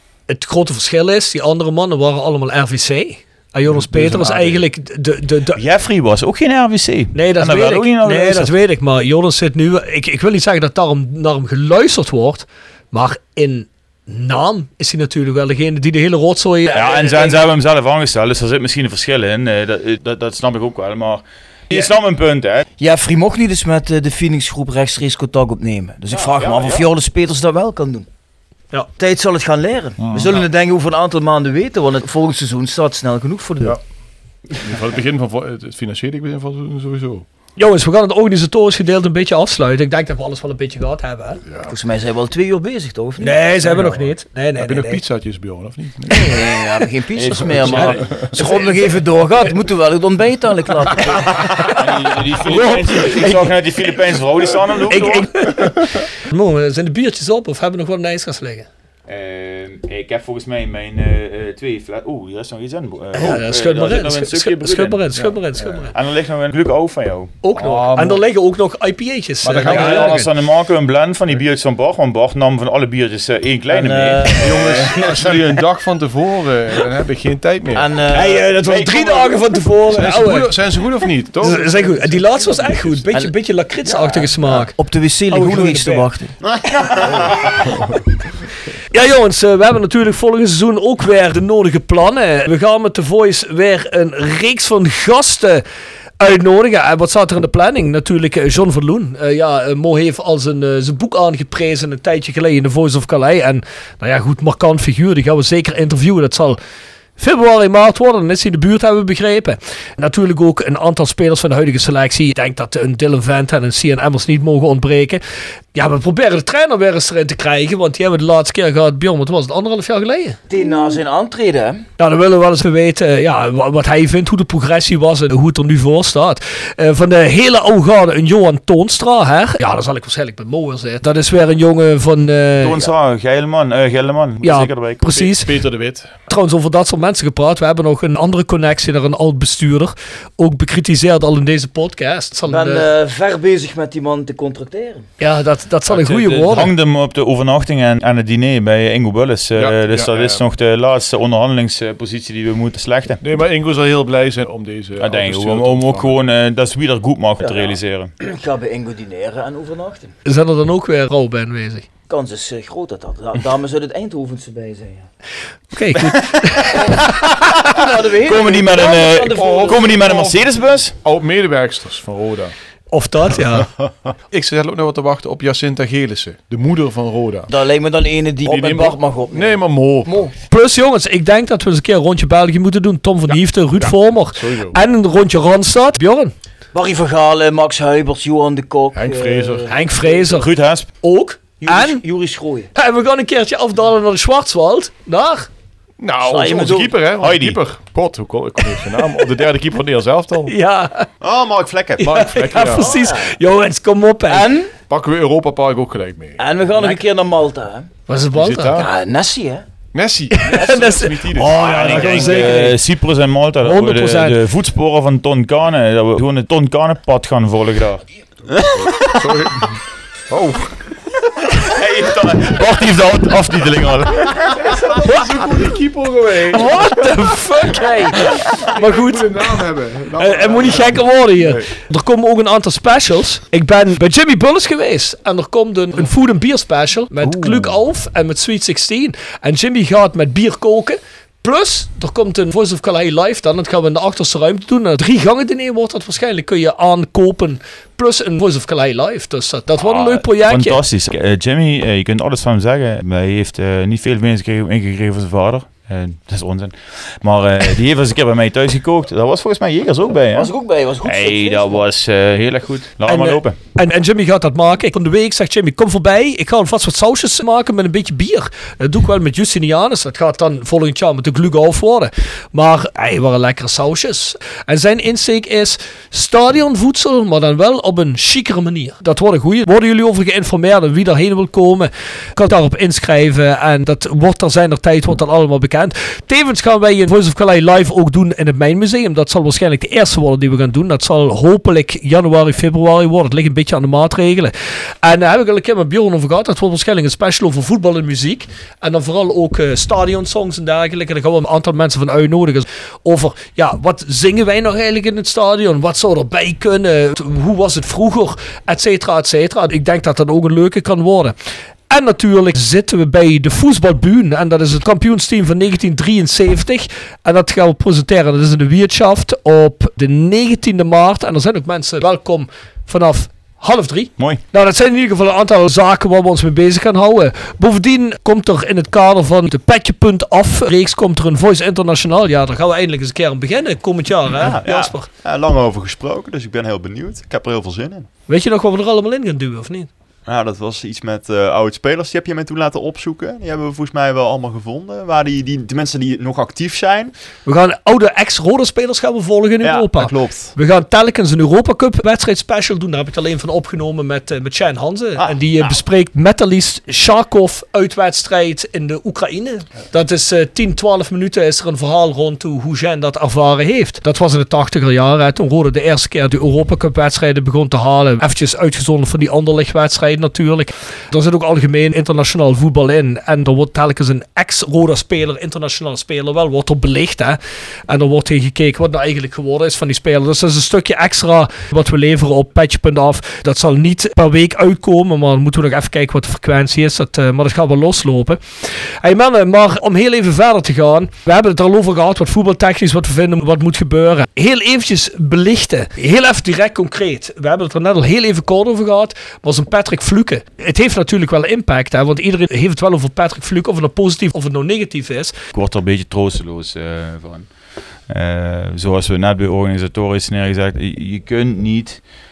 Het grote verschil is, die andere mannen waren allemaal RVC. En Jonas Dus Peter was eigenlijk de, de, de, Jeffrey was ook geen RVC. Nee, dat weet ik. naar Nee, dat weet ik. Maar Jonas zit nu... Ik, ik wil niet zeggen dat daarom naar hem geluisterd wordt. Maar in naam is hij natuurlijk wel degene die de hele rotzooi... Ja, en eh, ze, en ze hebben hem zelf aangesteld, dus er zit misschien een verschil in. eh, dat, eh, dat, dat snap ik ook wel, maar... Je snapt mijn punt, hè? Jeffrey mocht niet eens met eh, de Phoenix groep rechtstreeks contact opnemen. Dus ik vraag me ja, af of ja. Joris Peters dat wel kan doen. Ja. Tijd zal het gaan leren. We zullen het denk ik over een aantal maanden weten, want het volgend seizoen staat snel genoeg voor de deur. Ja. In ieder geval het begin van het financiële begin van sowieso. Jongens, we gaan het organisatorisch gedeelte een beetje afsluiten. Ik denk dat we alles wel een beetje gehad hebben. Hè? Volgens mij zijn we al twee uur bezig, toch? Of niet? Nee, ze hebben nog niet. Nee, nee, Heb je nee. nog nee. pizzaatjes, Bjorn, of niet? Nee, we hebben geen pizza's meer, maar als het nog even doorgaat, moeten we wel het ontbijt eigenlijk laten komen. En die, die Filipijnse, ik zag net die Filipijnse vrouw, die staan aan de hoek Ik, door. ik, Mo, zijn de biertjes op of hebben we nog wat de ijskast liggen? Ehm, ik heb volgens mij mijn eh, eh, twee fles... Oeh, hier is nog iets in. Oh, ja, eh, schud maar daar in. zit nog een Schud- maar in, schud maar in, schud maar in. En er ligt nog een gelukkig oog van jou. Ook nog. Oh, en er liggen ook nog IPA'tjes. Maar dan gaan we liggen Ja, er anders dan maken we een blend van die biertjes van Bart. Want Bart nam van alle biertjes één kleine En, mee. Jongens, als jullie een dag van tevoren, dan heb ik geen tijd meer. En, Hey, dat was Nee, drie dagen van tevoren. zijn, ze goed, zijn ze goed of niet? Toch? Ze zijn goed. En die laatste was echt goed. Beetje, En- beetje lakrietsachtige smaak. op de wc ligt Oh, nog iets te wachten. Ja jongens, eh, we hebben natuurlijk volgend seizoen ook weer de nodige plannen. We gaan met The Voice weer een reeks van gasten uitnodigen. En wat staat er in de planning? Natuurlijk eh, John Verloen. Eh, ja, Mo heeft al zijn, zijn boek aangeprezen een tijdje geleden in The Voice of Calais. En nou ja, goed, markant figuur. Die gaan we zeker interviewen. Dat zal februari, maart worden. Dan is hij de buurt, hebben we begrepen. Natuurlijk ook een aantal spelers van de huidige selectie. Ik denk dat een Dylan Vent en een Cian Emmers niet mogen ontbreken. Ja, we proberen de trainer weer eens erin te krijgen. Want die hebben we de laatste keer gehad, Bjorn, wat was het, anderhalf jaar geleden? Die na zijn aantreden? Nou, dan willen we wel eens weten eh, ja, wa- wat hij vindt, hoe de progressie was en hoe het er nu voor staat. Eh, van de hele oude garde, een Johan Toonstra, hè? Ja, dan zal ik waarschijnlijk met Mo weer zitten. Dat is weer een jongen van... eh, Toonstra, Geileman, Geileman. Moet Ja, zeker erbij precies. Peter de Wit. Trouwens, over dat soort mensen gepraat. We hebben nog een andere connectie naar een oud bestuurder. Ook bekritiseerd al in deze podcast. Zal Ik ben ver bezig met die man te contracteren. ja, dat, dat zal een Het, goede het worden. hangt hem op de overnachting en, en het diner bij Ingo Bullis. Eh, Ja, dus ja, dat ja, is nog de laatste onderhandelingspositie die we moeten slechten. Nee, maar Ingo zal heel blij zijn om deze... Ja, denk ik, om, om ook gewoon eh, dat ze wieder goed maken te Ja. realiseren. Ik ga bij Ingo dineren en overnachten. Zijn er dan ook weer rouw bij aanwezig? Kans is eh, groot dat dat. da- Dames uit het Eindhovense bij zijn. Ja. Oké, goed. Nou, Komen die met een, aan komen die met een Mercedesbus? Oud-medewerksters van Roda. Of dat, ja. Ik zit ook nog wat te wachten op Jacinta Gelissen, de moeder van Roda. Daar lijkt me dan ene die op en neemt- Bart mag opnemen. Nee, maar Mo. Mo. Plus jongens, ik denk dat we eens een keer een rondje België moeten doen. Tom van Hiefte, Ruud Vormer. Sowieso. En een rondje Randstad. Bjorn. Barry Vergalen, Max Huibers, Johan de Kok. Henk eh, Vrezer. Henk Vrezer. Ruud Hesp. Ook. Joris, En? Joris Schrooien. En we gaan een keertje afdalen naar de Schwarzwald. Daar. Nou, je onze, keeper, hè? Onze Heidi. keeper. God, hoe kom ik kom zijn naam? Op de derde keeper van Nederlands elftal. Ja, Oh, Mark Vlekken. Mark Vlekken, ja, ja. precies. Jongens, kom op hè. En, Pakken we Europa Park ook gelijk mee. en we gaan nog een keer naar Malta. Hè? Wat is het daar? Ja, Nessie hè. Messi. Smitidis. Oh ja, ik denk zeker eh. Cyprus en Malta, dat we de, 100%. de voetsporen van Ton Kane, dat we gewoon een Ton Kane pad gaan volgen daar. Sorry. Oh, Bart heeft de aftiteling al. die keeper geweest. What the fuck, hey. Maar goed, een naam hebben. eh, het moet niet gekker worden hier. Er komen ook een aantal specials. Ik ben bij Jimmy Bullis geweest. En er komt een, een food and beer special. Met Kluk Alf en met Sweet 16. En Jimmy gaat met bier koken. Plus, er komt een Voice of Calais live dan. Dat gaan we in de achterste ruimte doen. Drie gangen diner wordt dat waarschijnlijk. Kun je aankopen. Plus een Voice of Calais live. Dus dat, dat wordt een leuk projectje. Fantastisch. Eh, Jimmy, eh, je kunt alles van hem zeggen. Maar hij heeft eh, niet veel meegekregen ingegeven van zijn vader. Eh, dat is onzin. Maar eh, die heeft eens een keer bij mij thuis gekookt. Daar was volgens mij Jegers ook bij. Hè? Was ik ook bij, was goed. hey, dat was eh, heel erg goed. Laat En, maar lopen. En, en Jimmy gaat dat maken. Van de week zegt Jimmy, kom voorbij. Ik ga alvast wat sausjes maken met een beetje bier. Dat doe ik wel met Justinianus. Dat gaat dan volgend jaar met de Glugolf worden. Maar hij waren lekkere sausjes. En zijn insteek is stadionvoedsel, maar dan wel op een chicere manier. Dat wordt een goeie. Worden jullie over geïnformeerd en wie daarheen wil komen, kan daarop inschrijven. En dat wordt er zijn er tijd, wordt dan allemaal bekend. Tevens gaan wij in Voice of Calais live ook doen in het Mijnmuseum. Dat zal waarschijnlijk de eerste worden die we gaan doen. Dat zal hopelijk januari, februari worden. Het ligt een beetje aan de maatregelen. En daar heb ik al een keer met Bjorn over gehad. Dat wordt waarschijnlijk een special over voetbal en muziek. En dan vooral ook eh stadionsongs en dergelijke. Daar gaan we een aantal mensen van uitnodigen. Over, ja, wat zingen wij nog eigenlijk in het stadion? Wat zou erbij kunnen? Hoe was het vroeger? Et cetera, et cetera. Ik denk dat dat ook een leuke kan worden. En natuurlijk zitten we bij de voetbalbuun. En dat is het kampioensteam van 1973. En dat gaan we presenteren. Dat is in de Wiertschaft op de 19e maart. En er zijn ook mensen welkom vanaf half drie. Mooi. Nou, dat zijn in ieder geval een aantal zaken waar we ons mee bezig gaan houden. Bovendien komt er in het kader van de Petje.af reeks komt er een Voice Internationaal. Ja, daar gaan we eindelijk eens een keer aan beginnen. Komend jaar, hè, Ja, Jasper? Ja, lang over gesproken, dus ik ben heel benieuwd. Ik heb er heel veel zin in. Weet je nog wat we er allemaal in gaan duwen, of niet? Nou, dat was iets met eh oude spelers. Die heb je mij toen laten opzoeken. Die hebben we volgens mij wel allemaal gevonden. Waar die, die, de mensen die nog actief zijn. We gaan oude ex-Roda-spelers gaan we volgen in Ja, Europa. dat klopt. We gaan telkens een Europa Cup wedstrijd special doen. Daar heb ik het alleen van opgenomen met, eh met Shane Hanze. Ah, en die eh, nou. bespreekt metalist Sharkov uitwedstrijd in de Oekraïne. Dat is eh 10, 12 minuten is er een verhaal rond hoe, hoe dat ervaren heeft. Dat was in de 80er jaren. Toen Roda de eerste keer de Europa Cup wedstrijden begon te halen. Eventjes uitgezonderd van die Anderlecht natuurlijk. Er zit ook algemeen internationaal voetbal in. En er wordt telkens een ex-Roda-speler, internationaal speler, wel wordt er belicht. Hè? En er wordt tegen gekeken wat nou eigenlijk geworden is van die speler. Dus dat is een stukje extra wat we leveren op patch.af. Dat zal niet per week uitkomen, maar dan moeten we nog even kijken wat de frequentie is. Dat, uh, maar dat gaat wel loslopen. Hey mannen, maar om heel even verder te gaan. We hebben het er al over gehad, wat voetbaltechnisch, wat we vinden, wat moet gebeuren. Heel eventjes belichten. Heel even direct concreet. We hebben het er net al heel even kort over gehad. Was een Patrick Fluke. Het heeft natuurlijk wel impact, hè, want iedereen heeft het wel over Patrick Fluke. Of het nou positief of het nou negatief is. Ik word er een beetje troosteloos uh, van. Uh, zoals we net bij organisatorisch neergezegd, je, je kunt niet